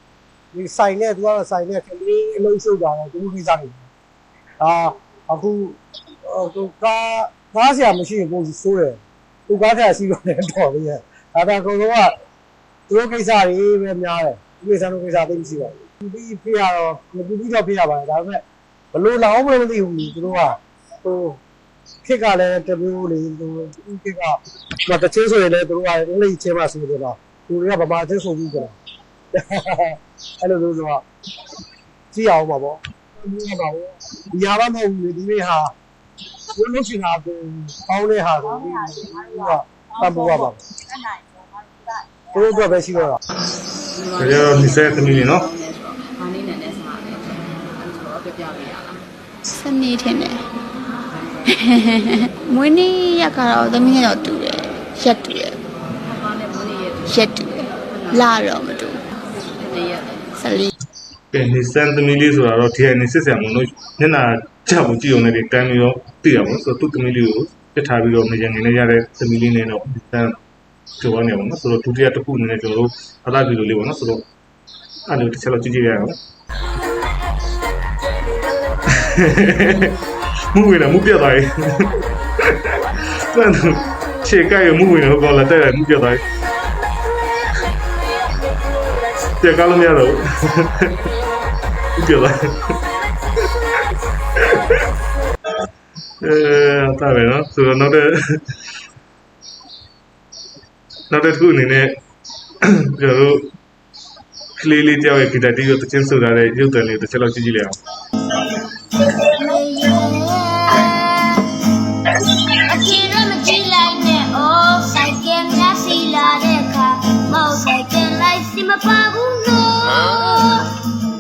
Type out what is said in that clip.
ဒီဆိုင်နဲ့သူကတော့ဆိုင်နဲ့ကလေးအလုံးစုပ်တာတော့သူကိစ္စတွေဒါအခုသူကားကားဆရာမရှိရင်ကိုစိုးတယ်သူကားဆရာရှိတော့လည်းတော်ပြီရဲ့ဒါတော့ကိုတော့ကသူတို့ကိစ္စတွေပဲများတယ်ဒီကိစ္စတို့ကိစ္စသိမရှိပါဘူးဒီဖေးရတော့ဒီပြီးတော့ဖေးရပါတယ်ဒါပေမဲ့ ဘလို့လောင်းမလို့မသိဘူးသူတို့ကဟိုခက်ကလည်းတမျိုးလေသူခက်ကမတချင်းဆိုရင်လည်းသူတို့ကအင်္ဂလိပ်ချင်းမှဆိုကြတော့သူတွေကဗမာချင်းဆိုပြီးကြတော့အဲ့လိုလို့ဆိုတော့ကြည့်အောင်ပါဗောဒီမှာပေါ့ဒီဟာမဟုတ်ဘူးဒီနေ့ဟာဘယ်လိုရှိတာကိုပေါင်းတဲ့ဟာကိုဒီကတတ်ဖို့ပါပါသူတို့တော့ပဲရှိတော့တာဒါကြတော့ဒီဆက်သမီးလေးနော်ဘာနေနဲ့လဲစားတယ်အဲ့ဒါတော့ပြပြပေးရအောင် စနေထင်တယ်မွေးနေ့ရက်ကတော့သမီးနဲ့တော့တူတယ်ရက်တူတယ်ဘာနဲ့မွေးနေ့ရဲ့ရက်တူတယ်လာတော့မတူတည်းရဲ့စလီကဲဒီဆက်သမီးလေးဆိုတာတော့ဒီအနေစစ်ဆရာမလို့ညနာကြောက်ကြည့်အောင်လည်းတန်းပြီးတော့သိရပါဘူးဆိုတော့သူ့သမီးလေးကိုပြစ်ထားပြီးတော့ငရင်ငနေရတဲ့သမီးလေးနဲ့တော့ဒီဆန်းကြောက်နေပါတော့ဆိုတော့ဒုတိယတစ်ခုအနေနဲ့ကျွန်တော်တို့အသာဗီဒီယိုလေးပေါ့နော်ဆိုတော့အဲ့လိုတစ်ချက်တော့ကြည့်ကြည့်ရအောင် မှုဝင်လာမှုပြတ်သွားပြီစမ်းခြေကရမှုဝင်တော့ကောလာတဲ့မှုပြတ်သွားပြီပြကားလို့မရတော့ဘူးပြတ်သွားအဲတာပဲနော်ဆိုတော့နောက်တဲ့နောက်တဲ့ခုအနေနဲ့ကျွန်တော်တို့ကလေးလေးတယောက်ရဲ့ဂီတာတီးကိုတချင်းဆိုထားတဲ့ရုပ်သံလေးတစ်ချက်လောက်ကြည့်ကြည့်လိုက်အောင် အချီရမကြည့်လိုက်နဲ့အော်ဆိုင်ကယ်များစီလာတဲ့အခါမောက်ဆိုင်ကယ်လိုက်စီမပါဘူးနော်